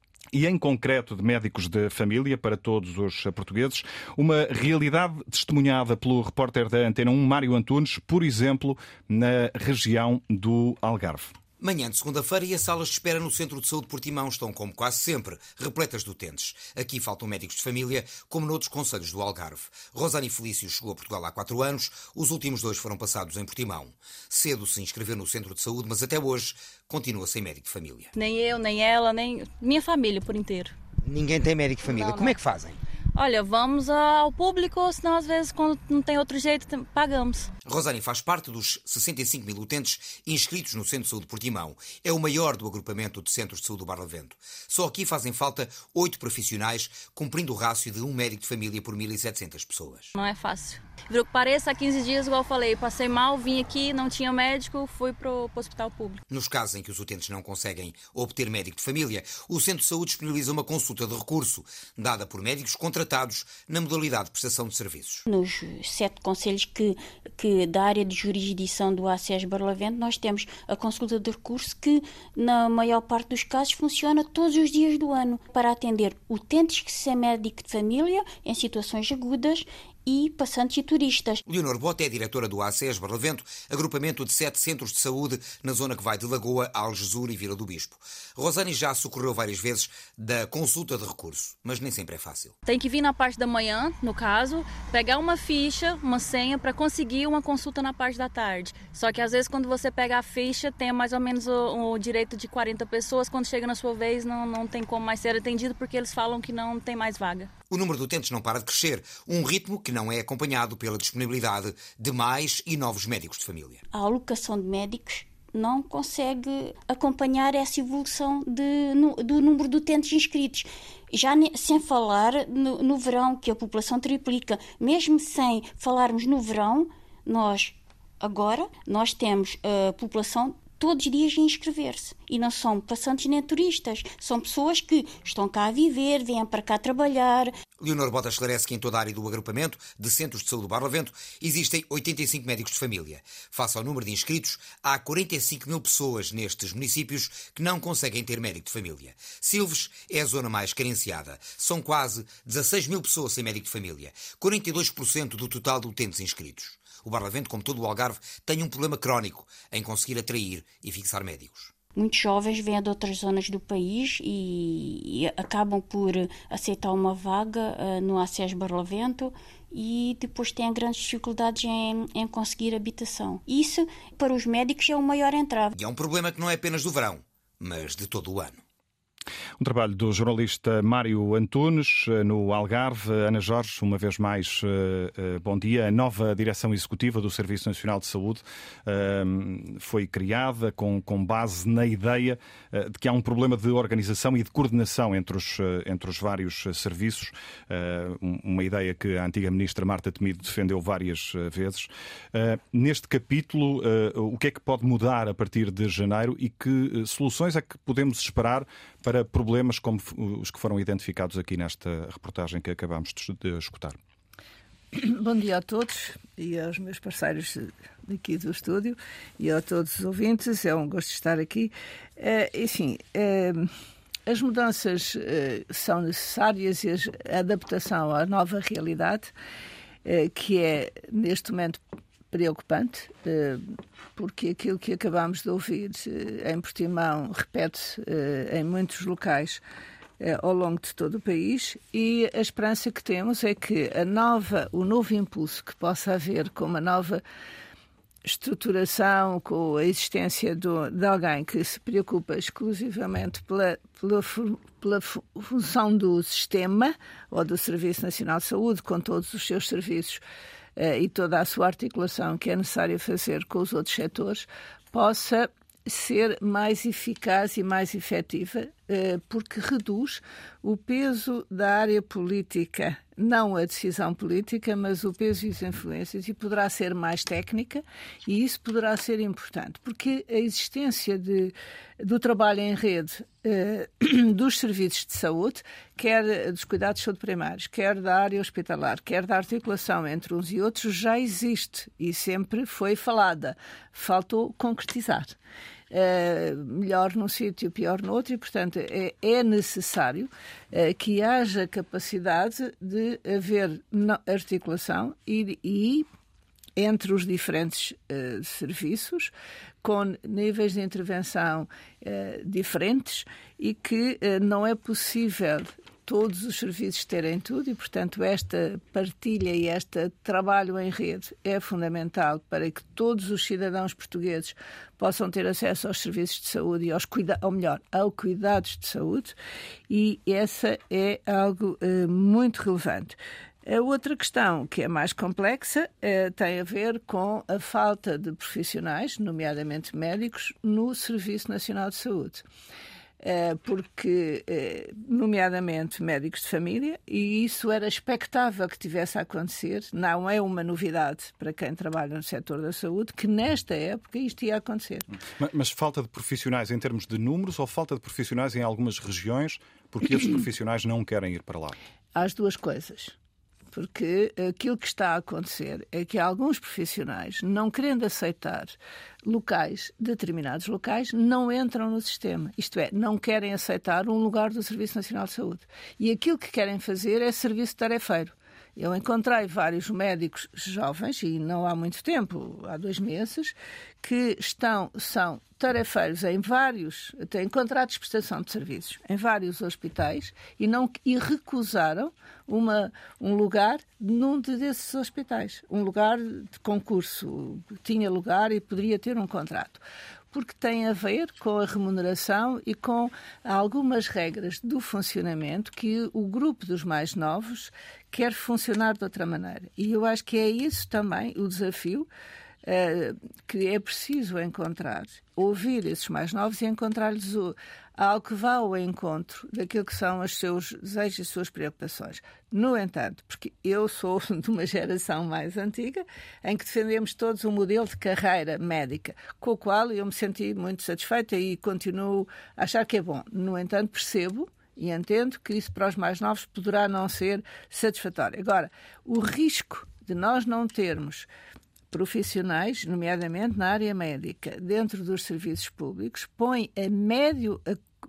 e, em concreto, de médicos de família para todos os portugueses. Uma realidade testemunhada pelo repórter da Antena 1, Mário Antunes, por exemplo, na região do Algarve. Manhã de segunda-feira e as salas de espera no Centro de Saúde Portimão estão, como quase sempre, repletas de utentes. Aqui faltam médicos de família, como noutros conselhos do Algarve. Rosane Felício chegou a Portugal há quatro anos, os últimos dois foram passados em Portimão. Cedo se inscreveu no Centro de Saúde, mas até hoje continua sem médico de família. Nem eu, nem ela, nem minha família por inteiro. Ninguém tem médico de família. Não, como não. é que fazem? Olha, vamos ao público, senão às vezes quando não tem outro jeito, pagamos. Rosane faz parte dos 65 mil utentes inscritos no Centro de Saúde Portimão. É o maior do agrupamento de centros de saúde do Barlavento. Só aqui fazem falta oito profissionais, cumprindo o rácio de um médico de família por 1.700 pessoas. Não é fácil. Viu que pareça, há 15 dias, igual eu falei, passei mal, vim aqui, não tinha médico, fui para o hospital público. Nos casos em que os utentes não conseguem obter médico de família, o Centro de Saúde disponibiliza uma consulta de recurso, dada por médicos contratados na modalidade de prestação de serviços. Nos sete conselhos que, que da área de jurisdição do ACES Barlavento, nós temos a consulta de recurso que, na maior parte dos casos, funciona todos os dias do ano para atender utentes que se é médico de família em situações agudas e passantes e turistas. Leonor Bota é diretora do ACES Barlavento, agrupamento de sete centros de saúde na zona que vai de Lagoa, Algesur e Vila do Bispo. Rosane já socorreu várias vezes da consulta de recurso, mas nem sempre é fácil. Tem que vir na parte da manhã, no caso, pegar uma ficha, uma senha para conseguir uma consulta na parte da tarde. Só que às vezes quando você pega a ficha, tem mais ou menos o, o direito de 40 pessoas, quando chega na sua vez não, não tem como mais ser atendido porque eles falam que não tem mais vaga. O número de utentes não para de crescer, um ritmo que não é acompanhado pela disponibilidade de mais e novos médicos de família. A alocação de médicos não consegue acompanhar essa evolução de, do número de utentes inscritos. Já ne, sem falar no, no verão, que a população triplica. Mesmo sem falarmos no verão, nós agora nós temos a população todos os dias a inscrever-se. E não são passantes nem turistas, são pessoas que estão cá a viver, vêm para cá trabalhar. Leonor Bota esclarece que em toda a área do agrupamento de centros de saúde do Barlavento existem 85 médicos de família. Face ao número de inscritos, há 45 mil pessoas nestes municípios que não conseguem ter médico de família. Silves é a zona mais carenciada. São quase 16 mil pessoas sem médico de família, 42% do total de utentes inscritos. O Barlavento, como todo o Algarve, tem um problema crónico em conseguir atrair e fixar médicos. Muitos jovens vêm de outras zonas do país e, acabam por aceitar uma vaga uh, no ACES Barlavento e depois têm grandes dificuldades em, em conseguir habitação. Isso, para os médicos, é o maior entrave. E é um problema que não é apenas do verão, mas de todo o ano. Um trabalho do jornalista Mário Antunes, eh, no Algarve. Ana Jorge, uma vez mais, eh, eh, bom dia. A nova direção executiva do Serviço Nacional de Saúde foi criada com, base na ideia de que há um problema de organização e de coordenação entre os, entre os vários serviços. Uma ideia que a antiga ministra Marta Temido defendeu várias vezes. Neste capítulo, o que é que pode mudar a partir de janeiro e que soluções é que podemos esperar para problemas como os que foram identificados aqui nesta reportagem que acabamos de escutar. Bom dia a todos e aos meus parceiros aqui do estúdio e a todos os ouvintes. É um gosto estar aqui. É, enfim, é, as mudanças é, são necessárias e a adaptação à nova realidade, que é neste momento preocupante, eh, porque aquilo que acabamos de ouvir eh, em Portimão repete-se eh, em muitos locais ao longo de todo o país e a esperança que temos é que a nova, o novo impulso que possa haver com uma nova estruturação, com a existência do, de alguém que se preocupa exclusivamente pela, pela, pela função do sistema ou do Serviço Nacional de Saúde, com todos os seus serviços e toda a sua articulação que é necessária fazer com os outros setores possa ser mais eficaz e mais efetiva, porque reduz o peso da área política, não a decisão política, mas o peso e as influências, e poderá ser mais técnica, e isso poderá ser importante, porque a existência de, do trabalho em rede eh, dos serviços de saúde, quer dos cuidados de saúde primários, quer da área hospitalar, quer da articulação entre uns e outros, já existe e sempre foi falada. Faltou concretizar. Uh, melhor num sítio, pior no outro, e, portanto, é, é necessário uh, que haja capacidade de haver articulação e, e entre os diferentes uh, serviços, com níveis de intervenção diferentes e que não é possível todos os serviços terem tudo e, portanto, esta partilha e este trabalho em rede é fundamental para que todos os cidadãos portugueses possam ter acesso aos serviços de saúde e aos cuida ou melhor, aos cuidados de saúde e essa é algo uh, muito relevante. A outra questão, que é mais complexa, eh, tem a ver com a falta de profissionais, nomeadamente médicos, no Serviço Nacional de Saúde. Eh, porque, eh, nomeadamente, médicos de família, e isso era expectável que tivesse a acontecer. Não é uma novidade para quem trabalha no setor da saúde que, nesta época, isto ia acontecer. Mas, mas falta de profissionais em termos de números ou falta de profissionais em algumas regiões porque esses profissionais não querem ir para lá? As duas coisas porque aquilo que está a acontecer é que alguns profissionais, não querendo aceitar locais, determinados locais, não entram no sistema. Isto é, não querem aceitar um lugar do Serviço Nacional de Saúde. E aquilo que querem fazer é serviço tarefeiro. Eu encontrei vários médicos jovens, e não há muito tempo, há dois meses, que estão, são tarefeiros em vários, têm contratos de prestação de serviços em vários hospitais e, não, e recusaram uma, um lugar num desses hospitais. Um lugar de concurso, tinha lugar e poderia ter um contrato porque tem a ver com a remuneração e com algumas regras do funcionamento que o grupo dos mais novos quer funcionar de outra maneira. E eu acho que é isso também o desafio uh, que é preciso encontrar, ouvir esses mais novos e encontrar-lhes algo que vá ao encontro daquilo que são os seus desejos e as suas preocupações. No entanto, porque eu sou de uma geração mais antiga, em que defendemos todos um modelo de carreira médica, com o qual eu me senti muito satisfeita e continuo a achar que é bom. No entanto, percebo e entendo que isso para os mais novos poderá não ser satisfatório. Agora, o risco de nós não termos profissionais, nomeadamente na área médica, dentro dos serviços públicos, põe a médio, a,